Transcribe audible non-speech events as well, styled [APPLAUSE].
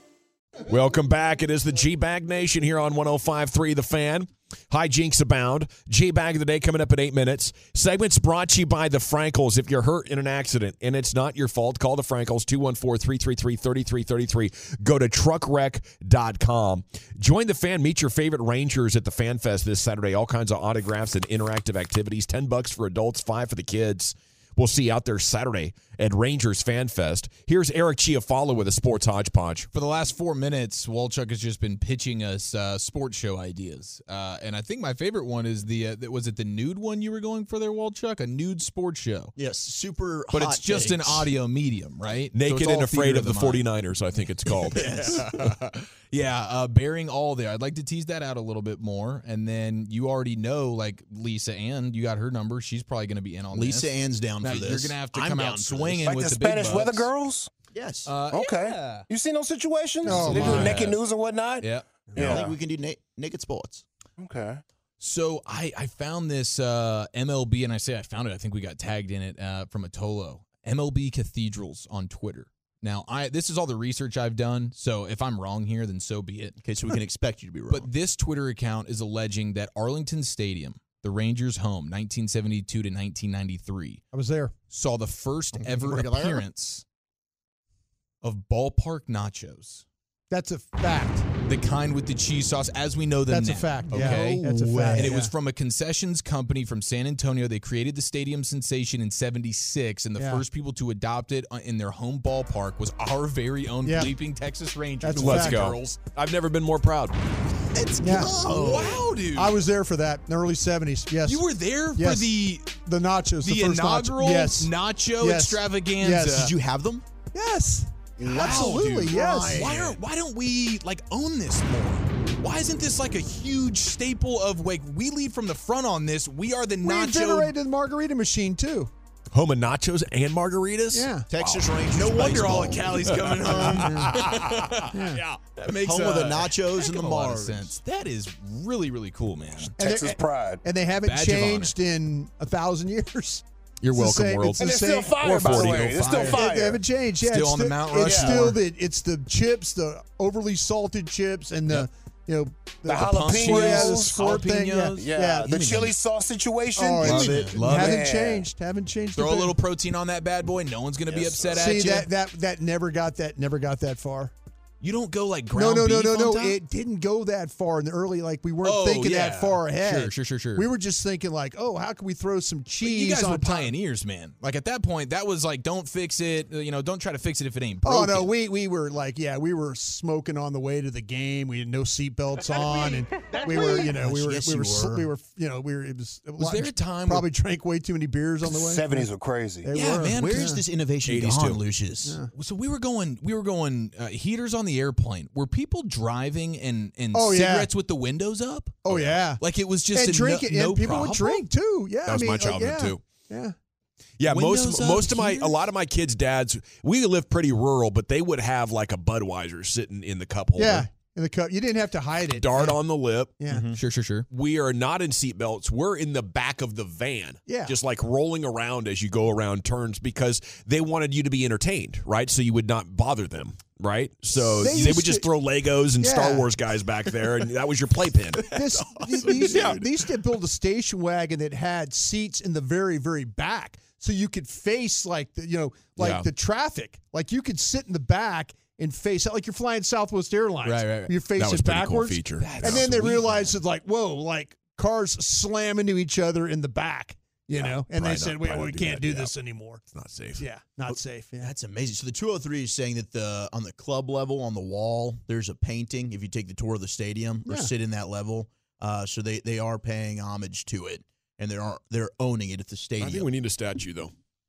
Welcome back. It is the G Bag Nation here on 1053 The Fan. Hijinks abound. G Bag of the Day coming up in eight minutes. Segments brought to you by the Frankels. If you're hurt in an accident and it's not your fault, call the Frankels 214 333 3333. Go to truckwreck.com. Join the fan. Meet your favorite Rangers at the Fan Fest this Saturday. All kinds of autographs and interactive activities. 10 bucks for adults, 5 for the kids. We'll see you out there Saturday at Rangers Fan Fest. Here's Eric Chiafalo with a sports hodgepodge. for the last four minutes, Walchuk has just been pitching us uh, sports show ideas, uh, and I think my favorite one is the uh, that was it the nude one you were going for there, Walchuk, a nude sports show, Yes, super. but hot it's just an takes. audio medium, right? So Naked it's all and Afraid theater of the mind. 49ers, I think [LAUGHS] it's called. Yeah, uh, bearing all there. I'd like to tease that out a little bit more, and then you already know, like Lisa Ann, you got her number. She's probably going to be in on Lisa this. Ann's down Now, for this. You're gonna have to I'm come down out for this. swinging Like with the big Spanish bucks. weather girls? Yes. Uh, Okay. yeah. You seen those situations? Oh, they do my. naked news and whatnot? yeah. I Yeah. think we can do na- naked [LAUGHS] sports. Okay. So I, I found this uh, MLB, and I say I found it. I think we got tagged in it uh, from Atolo. MLB Cathedrals on Twitter. Now I this is all the research I've done. So if I'm wrong here, then so be it. [LAUGHS] Okay, so we can expect you to be wrong. But this Twitter account is alleging that Arlington Stadium, the Rangers' home, 1972 to 1993, I was there. saw the first ever Regular. appearance of ballpark nachos, That's a fact. the kind with the cheese sauce as we know them. That's a now, fact. Yeah. Okay, That's a way. fact. and it was yeah. from a concessions company from San Antonio. They created the stadium sensation in 76, and the Yeah. first people to adopt it uh, in their home ballpark was our very own Yeah. bleeping Texas Rangers. That's a Let's fact. go. Girls. I've never been more proud. it's Yeah. Oh, wow, dude. I was there for that in the early 70s. Yes. you were there for Yes. the the nachos, the, the, first nacho- inaugural Yes. nacho Yes. extravaganza. Yes. Did you have them? yes. Wow, Absolutely, dude. yes. Why aren't why don't we like own this more? Why isn't this like a huge staple of like we lead from the front on this? We are the We nacho generated the margarita machine too. Home of nachos and margaritas? Yeah. Texas Rangers. No wonder all of baseball. Cali's [LAUGHS] coming home. yeah, that makes Home of the uh, nachos heck and the of a lot of Mars. sense. That is really really cool, man. And Texas they, pride. and they haven't Badge of changed in a thousand years. [LAUGHS] You're It's welcome, the same- world. it's the And it's same- still fire, or by the 40. way. It's still They, fire. they haven't changed. Yeah, Still it's on the Mount It's Rushmore. still the it's the chips, the overly salted chips, and the you know the, The yeah, the jalapenos. squirt thing. Yeah, jalapenos. yeah, the chili sauce situation. Oh, Love it's- it, love haven't it. changed. Haven't changed. Throw a a bit. little protein on that bad boy. No one's gonna be Yes, upset See at you. that that that never got that never got that far. you don't go like No, ground no, no, beef no, on no. top? It didn't go that far in the early. Like we weren't Oh, thinking yeah. that far ahead. Sure, sure, sure, sure. We were just thinking like, oh, how can we throw some But cheese? you guys on were top? pioneers, man. Like at that point, that was like, don't fix it. uh, You know, don't try to fix it if it ain't Oh broken. no, we we were like, yeah, we were smoking on the way to the game. We had no seatbelts on, and we were, you know, we Gosh, were, yes, we you were, sl- were. we were, you know, we were. It was. Was there a time probably drank way too many beers on the way? 70s were crazy. They Yeah, were. man. Where is this innovation 80s gone, too. Lucius? So we were going, we were going uh, heaters on the airplane. Were people driving and and Oh, yeah. cigarettes with the windows up? Oh yeah, Like it was just and a drink no, it, no and people problem? would drink too. Yeah, That was I mean, my like, childhood, yeah, too. Yeah, Yeah, uh, Windows most up most of my here? a lot of my kids' dads. We live pretty rural, but they would have like a Budweiser sitting in the cup holder. yeah. In the cup, you didn't have to hide it. dart on the lip. Yeah, Sure, sure, sure. We are not in seatbelts. We're in the back of the van. Yeah. Just like rolling around as you go around turns because they wanted you to be entertained, right? So you would not bother them, right? So They they, used would just to- throw Legos and Yeah. Star Wars guys back there, and that was your playpen. [LAUGHS] this they, used, to- they used to build a station wagon that had seats in the very very back so you could face like the you know like Yeah. the traffic like you could sit in the back and face out like you're flying southwest airlines Right, right, right. you're That facing was a pretty cool backwards feature. and then they Sweet, realized it's like whoa like cars slam into each other in the back you Yeah, know, and probably they not- said we, probably we do can't that, do yeah. this anymore. It's not safe. Yeah, not safe. Yeah. That's amazing. So the 203 is saying that the on the club level on the wall there's a painting. If you take the tour of the stadium or Yeah. sit in that level, uh, so they they are paying homage to it and they are they're owning it at the stadium. I think we need a statue, though.